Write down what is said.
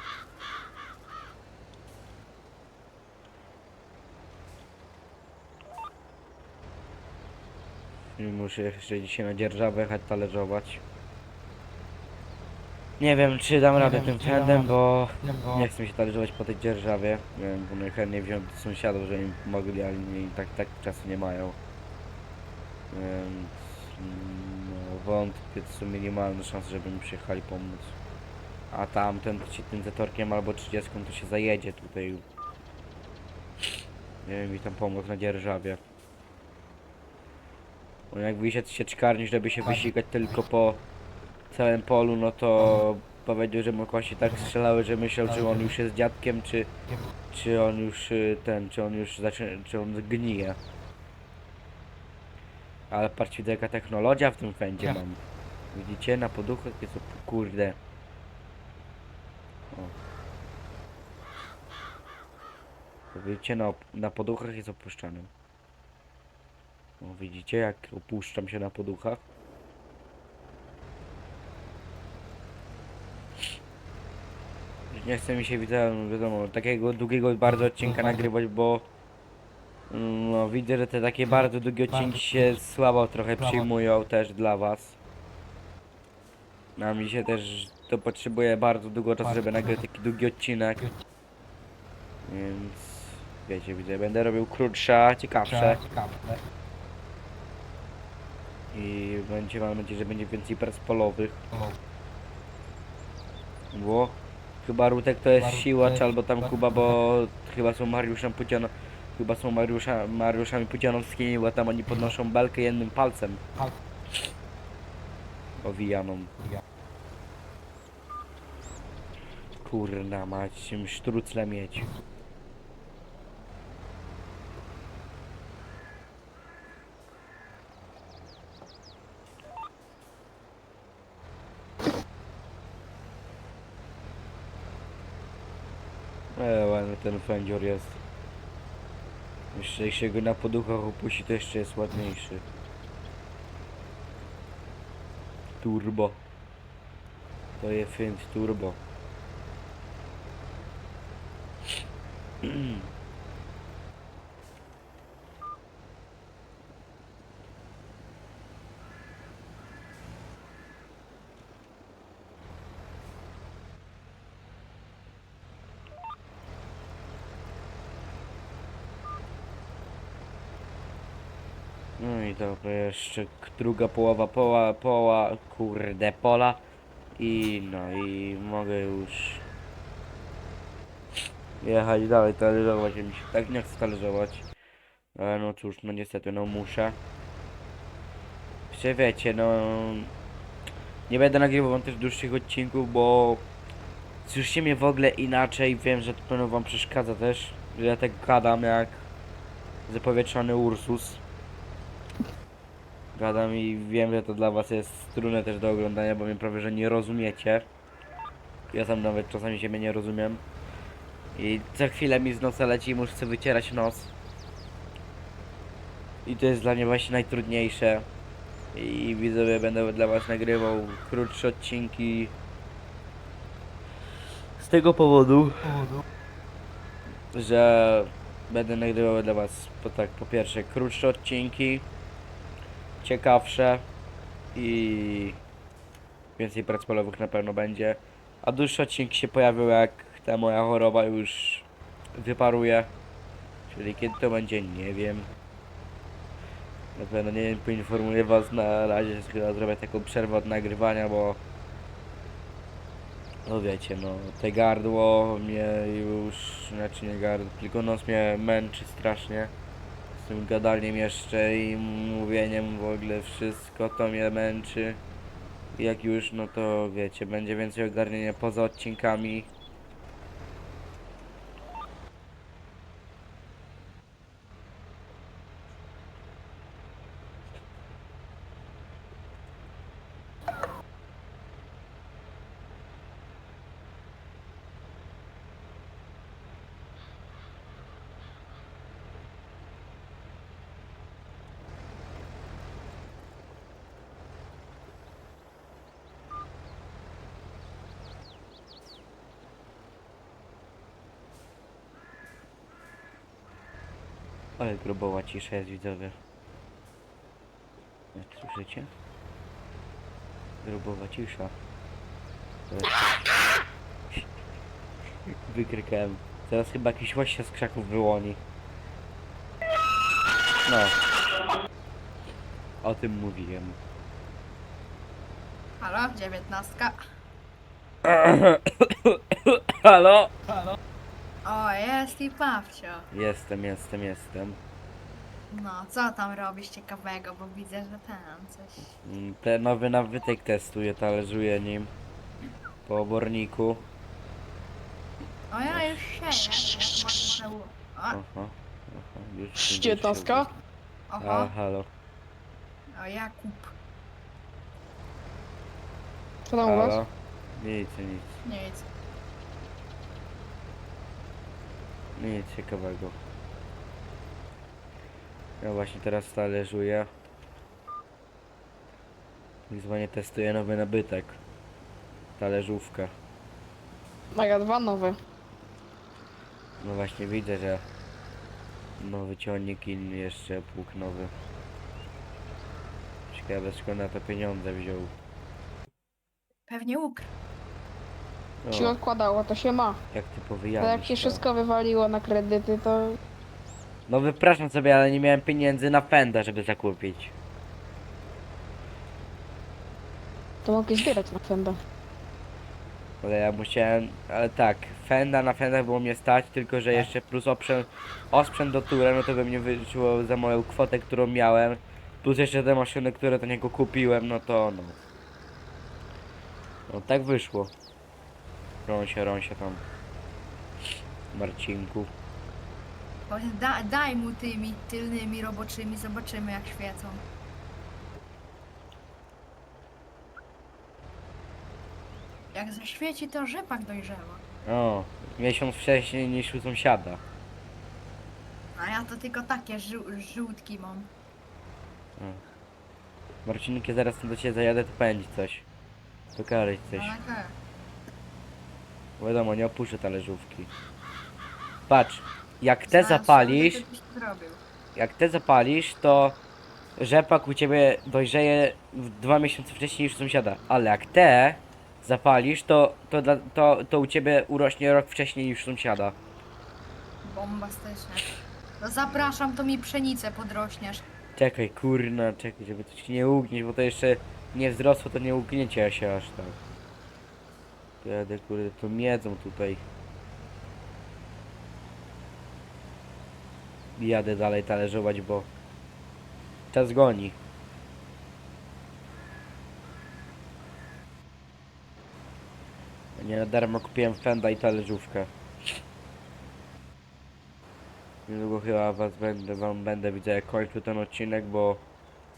Muszę jeszcze dzisiaj na dzierżawę jechać talerzować. Nie wiem czy dam radę tym fendem, bo nie chcę mi się talerzować po tej dzierżawie. Nie wiem, bo najchętniej wziąłem do sąsiadów, że im pomogli, ale nie, tak, tak czasu nie mają. Więc no, wątpię, to są minimalne szanse, żeby mi przyjechali pomóc. A tamten ci tym zatorkiem albo 30 to się zajedzie tutaj. Nie wiem, mi tam pomóc na dzierżawie. Bo jak wyjdzie sieczkarni, żeby się wysikać tylko po całym polu, no to powiedział, że mokłasi tak strzelały, że myślał, czy on już jest dziadkiem, czy, czy on już y, ten, czy on już zaczyna, czy on gnije. Ale patrzcie, widzę, jaka technologia w tym fędzie mam. Widzicie, na poduchach jest kurde. O. Widzicie, na, op- na poduchach jest opuszczany. O, widzicie, jak opuszczam się na poduchach? Nie chce mi się, widzę, wiadomo, takiego długiego bardzo odcinka nagrywać, bo mm, no, widzę, że te takie bardzo długie odcinki się słabo trochę przyjmują też dla was. A mi się też to potrzebuje bardzo długo czasu, żeby nagrać taki długi odcinek. Więc wiecie, widzę, będę robił krótsze, ciekawsze. I będzie, mam nadzieję, że będzie więcej prac polowych. Bo chyba Rutek to jest siłacz albo tam Kuba, bo chyba są Mariuszem Pudziano, chyba są Mariusza, Mariuszami Pudzianowskimi, bo tam oni podnoszą belkę jednym palcem. Owijaną. Kurna mać, czym sztrucle mieć. E, ładny ten fędzior jest. Jeszcze jak się go na poduchach opuści, to jeszcze jest ładniejszy. Turbo. To jest Fiat Turbo. No i dobra, jeszcze druga połowa poła, poła, kurde, pola. I no i mogę już jechać dalej, talerzować. Mi się tak nie chce talerzować. Ale no cóż, no niestety, no muszę. Jeszcze wiecie, no... Nie będę nagrywał wam też dłuższych odcinków, bo... Słyszycie mnie w ogóle inaczej, wiem, że to pewno wam przeszkadza też, że ja tak gadam jak zapowietrzony Ursus. Gadam i wiem, że to dla was jest trudne też do oglądania, bo mnie prawie, że nie rozumiecie. Ja sam nawet czasami siebie nie rozumiem. I co chwilę mi z nosa leci i muszę wycierać nos. I to jest dla mnie właśnie najtrudniejsze. I widzowie będę dla was nagrywał krótsze odcinki. Z tego powodu, że będę nagrywał dla was po tak po pierwsze krótsze odcinki, ciekawsze i więcej prac polowych na pewno będzie. A dłuższe odcinki się pojawią jak ta moja choroba już wyparuje. Czyli kiedy to będzie, nie wiem. Na pewno nie wiem, poinformuję was na razie, chyba zrobię taką przerwę od nagrywania, bo no wiecie, no te gardło mnie już, znaczy nie gardło, tylko nos mnie męczy strasznie. Tym gadaniem jeszcze i mówieniem w ogóle wszystko to mnie męczy. Jak już, no to wiecie, będzie więcej ogarnienia poza odcinkami. Ale grobowa cisza jest widzowie. Jak słyszycie? Grobowa cisza. Wykrykałem. Teraz chyba jakiś łosia z krzaków wyłoni. No. O tym mówiłem. Halo, dziewiętnastka. Halo? O, jest i Pawcio. Jestem, jestem, jestem. No, co tam robisz ciekawego, bo widzę, że ten coś... Mm, Te nowy nawytek testuję, talerzuję nim. Po oborniku. O, ja już sieję. Może- może- Aha. O, Aha, już? A, oho, halo. o Jakub. Co tam u was? Halo? Nic, nic. Nic. Nic ciekawego. Ja właśnie teraz talerzuję. Wyzwanie testuję nowy nabytek. Talerzówkę. Mega dwa nowe. No właśnie widzę, że nowy ciągnik i jeszcze pług nowy. Ciekawe skąd na to pieniądze wziął. Pewnie ukrył. Się O, odkładało, to się ma. jak ty A jak się to. wszystko wywaliło na kredyty, to No wypraszam sobie, ale nie miałem pieniędzy na pęda, żeby zakupić. to mogę zbierać na fenda. Ale ja musiałem, ale tak, fenda na fendach było mnie stać, tylko że jeszcze plus oprzęt, osprzęt do tura, no to by mnie wyszło za moją kwotę, którą miałem. Plus jeszcze te maszyny, które do niego kupiłem, no to no. No tak wyszło. Rąsia, rąsia tam. Marcinku. Da, daj mu tymi tylnymi roboczymi, zobaczymy jak świecą. Jak zaświeci, to rzepak dojrzewa. O, miesiąc wcześniej niż u sąsiada. A ja to tylko takie żół, żółtki mam. Marcinek, ja zaraz do ciebie zajadę, to pędzi coś. Pokażę ci coś. Ale tak. Wiadomo, nie opuszczę talerzówki. Patrz, jak te Zaraz, zapalisz, co byś tu zrobił? jak te zapalisz, to rzepak u ciebie dojrzeje w dwa miesiące wcześniej niż u sąsiada. Ale jak te zapalisz, to, to, dla- to, to u ciebie urośnie rok wcześniej niż u sąsiada. Bombastyczne. No zapraszam, to mi pszenicę podrośniesz. Czekaj, kurna, czekaj, żeby to się nie ugnieść, bo to jeszcze nie wzrosło, to nie ugniecie się aż tak. Jadę, kurde, to miedzą tutaj. Jadę dalej talerzować, bo czas goni. Nie na darmo kupiłem fenda i talerzówkę. Niedługo chyba was będę, wam będę widzę jak kończył ten odcinek, bo